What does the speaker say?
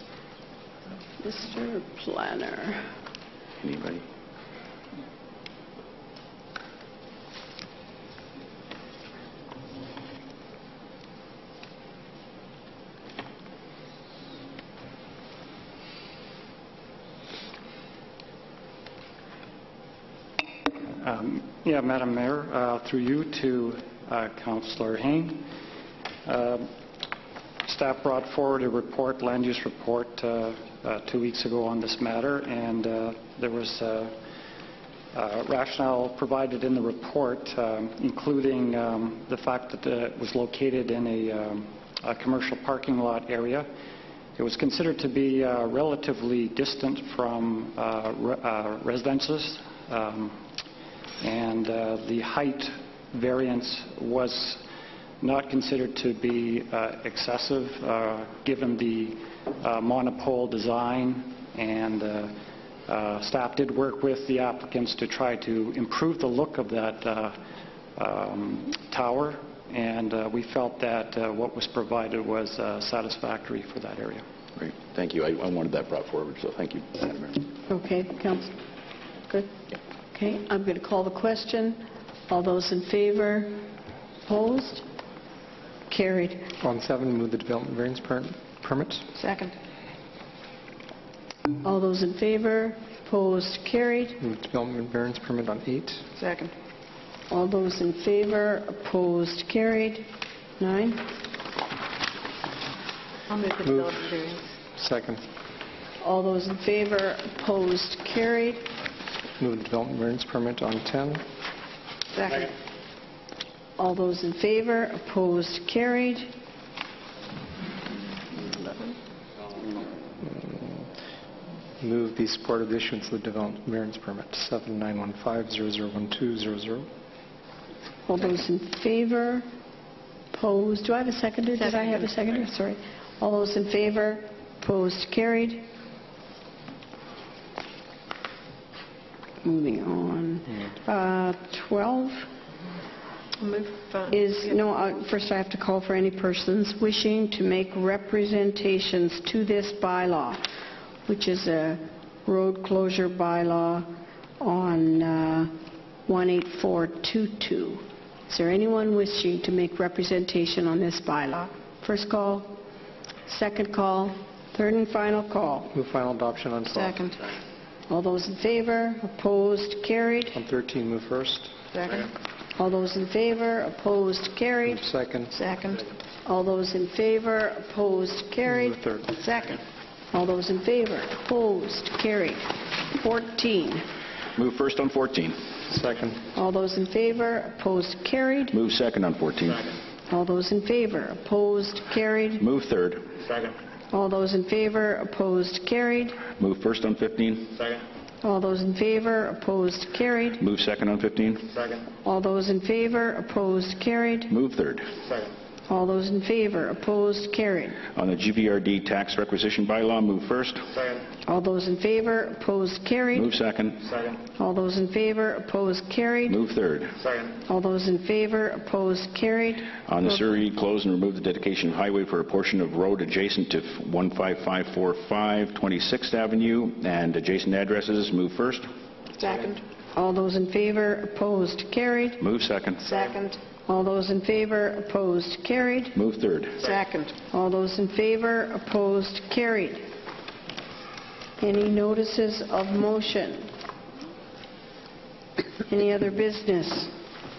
Mr. Planner. Anybody? Um, Yeah, Madam Mayor, uh, through you to uh, Councillor Hain. Um, Staff brought forward a report, land use report, uh, uh, two weeks ago on this matter, and uh, there was uh, uh, rationale provided in the report, um, including um, the fact that uh, it was located in a um, a commercial parking lot area. It was considered to be uh, relatively distant from uh, re- uh, residences, um, and uh, the height variance was not considered to be uh, excessive, uh, given the uh, monopole design, and uh, uh, staff did work with the applicants to try to improve the look of that uh, um, tower, and uh, we felt that uh, what was provided was uh, satisfactory for that area. Great, thank you. I I wanted that brought forward, so thank you, Madam Mayor. Okay, Council, good? Okay, I'm going to call the question. All those in favor? Opposed? Carried. On seven, move the development variance per- permit. Second. All those in favor? Opposed? Carried. Move development variance permit on eight. Second. All those in favor? Opposed? Carried. Nine. I'll move the Move. development variance. Second, All those in favor? Opposed? Carried. move the development variance permit on 10. Second. All those in favor? Opposed? Carried. Move the support of the issuance of the development variance permit, 7915001200. All those in favor? Opposed? Do I have a seconder? Did I have a seconder? Sorry. All those in favor? Opposed? Carried. Moving on. Uh, 12 I'll move. uh, is, no, uh, first I have to call for any persons wishing to make representations to this bylaw, which is a road closure bylaw on uh, 18422. Is there anyone wishing to make representation on this bylaw? First call, second call, third and final call. Move final adoption on 12. Second. All those in favor, opposed, carried. On 13, move first. Second. All those in favor, opposed, carried. Move second. Second. All those in favor, opposed, carried. Move third. Second. All those in favor, opposed, carried. 14. Move first on 14. Second, All those in favor, opposed, carried. Move second on 14. All those in favor, opposed, carried. Move third. All those in favor, opposed, carried. Move first on 15. All those in favor, opposed, carried. Move second on 15. All those in favor, opposed, carried. Move third. All those in favor, opposed, carried. On the GVRD tax requisition bylaw, move first. All those in favor, opposed, Move carried. second. All those in favor, opposed, carried. Move third. All those in favor, opposed, carried. On the Surrey, close and remove the dedication of highway for a portion of road adjacent to 15545 26th Avenue and adjacent addresses. Move first. Second. All those in favor, opposed, carried. Move second. Second. All those in favor, opposed, carried. Move third. Second. All those in favor, opposed, carried. Any notices of motion? Any other business?